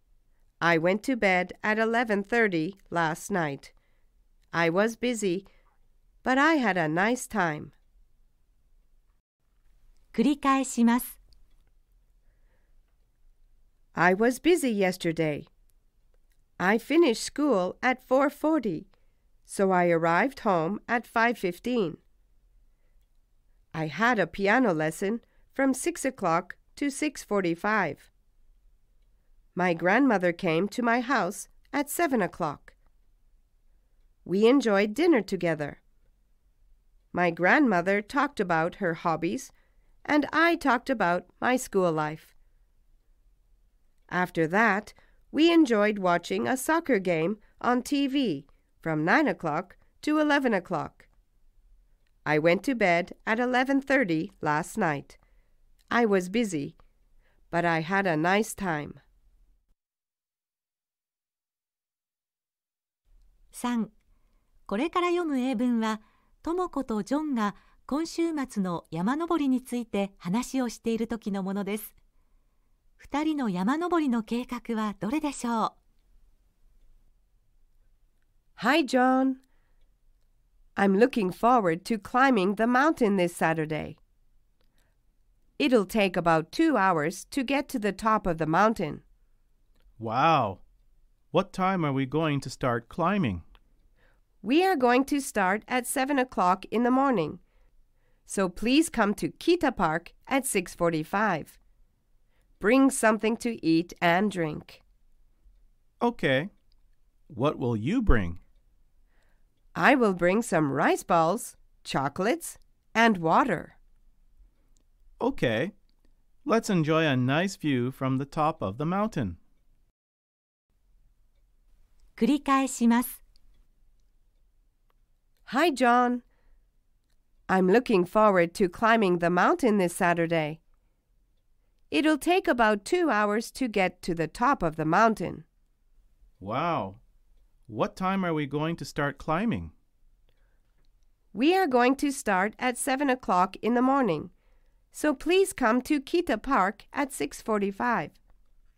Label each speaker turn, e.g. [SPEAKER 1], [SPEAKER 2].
[SPEAKER 1] I went to bed at 11:30 last night. I was busy, but I had a nice time.
[SPEAKER 2] 繰り返します。
[SPEAKER 1] I was busy yesterday. I finished school at 4:40, so I arrived home at 5:15. I had a piano lesson from 6 o'clock to 6:45. My grandmother came to my house at 7 o'clock. We enjoyed dinner together. My grandmother talked about her hobbies, and I talked about my school life. After that, we enjoyed watching a soccer game on TV from 9 o'clock to 11 o'clock. I went to bed at 11:30 last night. I was busy, but I had a nice time.
[SPEAKER 2] 3これから読む英文は、とも子とジョンが今週末の山登りについて話をしている時のものです。二人の山登りの計画はどれでしょう
[SPEAKER 1] Hi, John. I'm looking forward to climbing the mountain this Saturday. It'll take about two hours to get to the top of the mountain.
[SPEAKER 3] Wow! What time are we going to start climbing?
[SPEAKER 1] We are going to start at 7 o'clock in the morning. So please come to Kita Park at 6:45. Bring something to eat and drink.
[SPEAKER 3] Okay. What will you bring?
[SPEAKER 1] I will bring some rice balls, chocolates, and water.
[SPEAKER 3] Okay, let's enjoy a nice view from the top of the mountain.
[SPEAKER 2] 繰り返します。
[SPEAKER 1] Hi, John. I'm looking forward to climbing the mountain this Saturday. It'll take about two hours to get to the top of the mountain.
[SPEAKER 3] Wow. What time are we going to start climbing?
[SPEAKER 1] We are going to start at 7 o'clock in the morning so please come to Kita Park at 6:45.